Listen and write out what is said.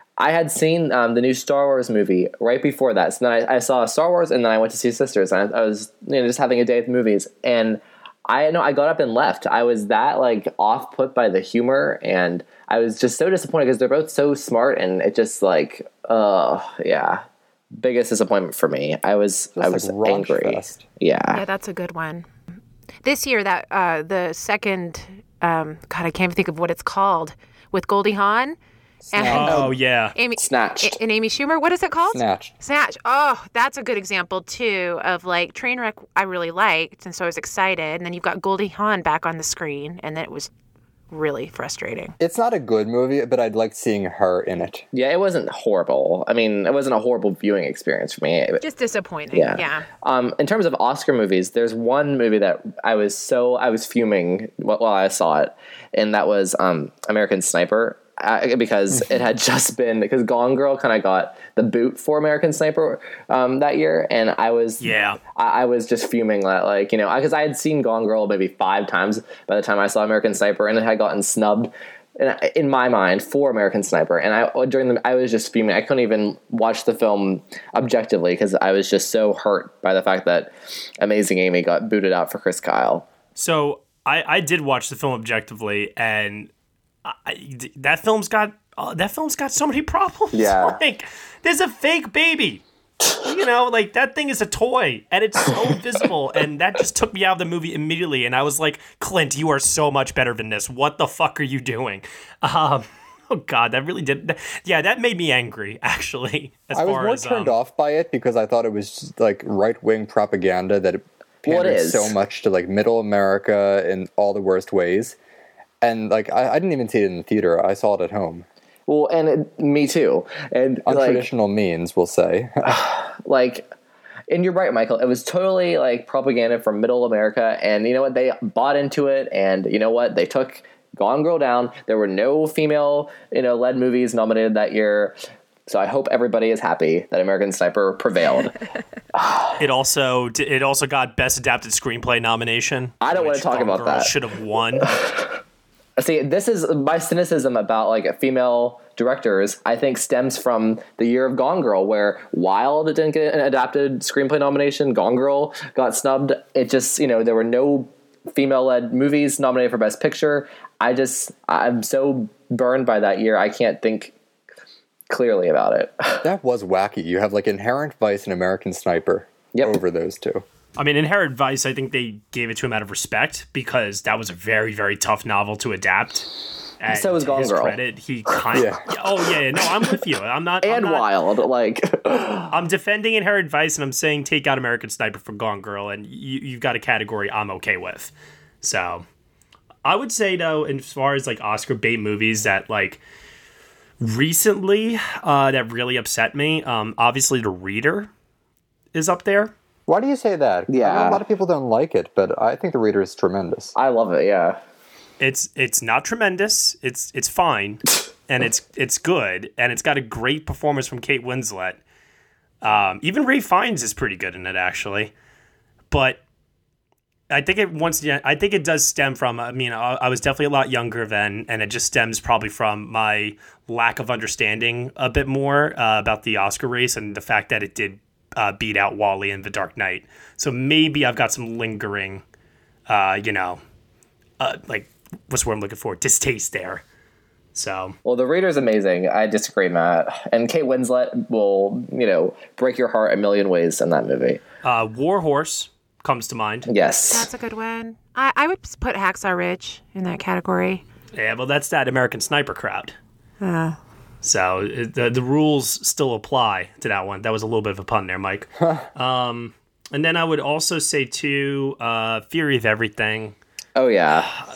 I had seen um, the new Star Wars movie right before that. So then I, I saw Star Wars, and then I went to see Sisters, and I, I was you know just having a day at the movies. And I know I got up and left. I was that like off put by the humor, and I was just so disappointed because they're both so smart, and it just like, uh, yeah, biggest disappointment for me. I was I It's was like Raunchy angry. Fest. Yeah. Yeah, that's a good one. This year, that uh, the second, um, God, I can't think of what it's called, with Goldie Hawn. Oh, yeah. Amy, Snatched. A- And Amy Schumer. What is it called? Snatched. Snatch. Oh, that's a good example too of like Trainwreck. I really liked, and so I was excited. And then you've got Goldie Hawn back on the screen, and it was really frustrating. It's not a good movie, but I'd like seeing her in it. Yeah, it wasn't horrible. I mean, it wasn't a horrible viewing experience for me. It- Just disappointing. Yeah. yeah. Um, in terms of Oscar movies, there's one movie that I was so I was fuming wh- while I saw it, and that was um, American Sniper uh, because it had just been because Gone Girl kind of got the boot for American Sniper um, that year, and I was Yeah. I, I was just fuming that like you know because I had seen Gone Girl maybe five times by the time I saw American Sniper, and it had gotten snubbed. And I- in my mind, for American Sniper, and I uh, during the I was just fuming. I couldn't even watch the film objectively because I was just so hurt by the fact that Amazing Amy got booted out for Chris Kyle. So I, I did watch the film objectively, and I- I, that film's got uh, that film's got so many problems. Yeah. like there's a fake baby. You know, like that thing is a toy, and it's so visible, and that just took me out of the movie immediately. And I was like, Clint, you are so much better than this. What the fuck are you doing? Um, oh God, that really did. that- yeah, that made me angry. Actually, as I was far more as turned um, off by it because I thought it was just, like right wing propaganda that it Well, it pandered is. so much to like middle America in all the worst ways. And like I, I didn't even see it in the theater. I saw it at home. Well, and it, me too. And On like, traditional means, we'll say. like and you're right michael it was totally like propaganda from middle america and you know what they bought into it and you know what they took gone girl down there were no female you know led movies nominated that year so i hope everybody is happy that american sniper prevailed It also d- it also got best adapted screenplay nomination. I don't wanna which talk Gone about Girl that. Should have won. see this is my cynicism about like female directors i think stems from the year of gone girl where wild didn't get an adapted screenplay nomination gone girl got snubbed it just you know there were no female-led movies nominated for best picture i just i'm so burned by that year i can't think clearly about it that was wacky. You have like Inherent Vice and American Sniper Yep. over those two. I mean, Inherent Vice, I think they gave it to him out of respect because that was a very, very tough novel to adapt. And So was to Gone his Girl. credit, he kind Yeah. Oh, yeah, yeah. No, I'm with you. I'm not. I'm and not- wild like I'm defending Inherent Vice and I'm saying take out American Sniper for Gone Girl, and you, you've got a category I'm okay with. So I would say, though, as far as like Oscar bait movies that like recently uh, that really upset me, um, obviously The Reader is up there. Why do you say that? I know Yeah. a lot of people don't like it, but I think the reader is tremendous. i love it yeah it's it's not tremendous. It's it's fine, and it's it's good, and it's got a great performance from Kate Winslet. Um, even Ray Fiennes is pretty good in it, actually. But I think it once again, I think it does stem from. I mean, I, I was definitely a lot younger then, and it just stems probably from my lack of understanding a bit more uh, about the Oscar race and the fact that it did uh, beat out Wally and The Dark Knight. So maybe I've got some lingering, uh, you know, uh, like what's the word I'm looking for? Distaste there. So Well, the reader's amazing. I disagree, Matt. And Kate Winslet will, you know, break your heart a million ways in that movie. uh, War Horse comes to mind. Yes. That's a good one. I, I would s- put Hacksaw Ridge in that category. Yeah, well, that's that American Sniper crowd. So uh, the the rules still apply to that one. That was a little bit of a pun there, Mike. um, and then I would also say too, uh, Fury of Everything. Oh yeah.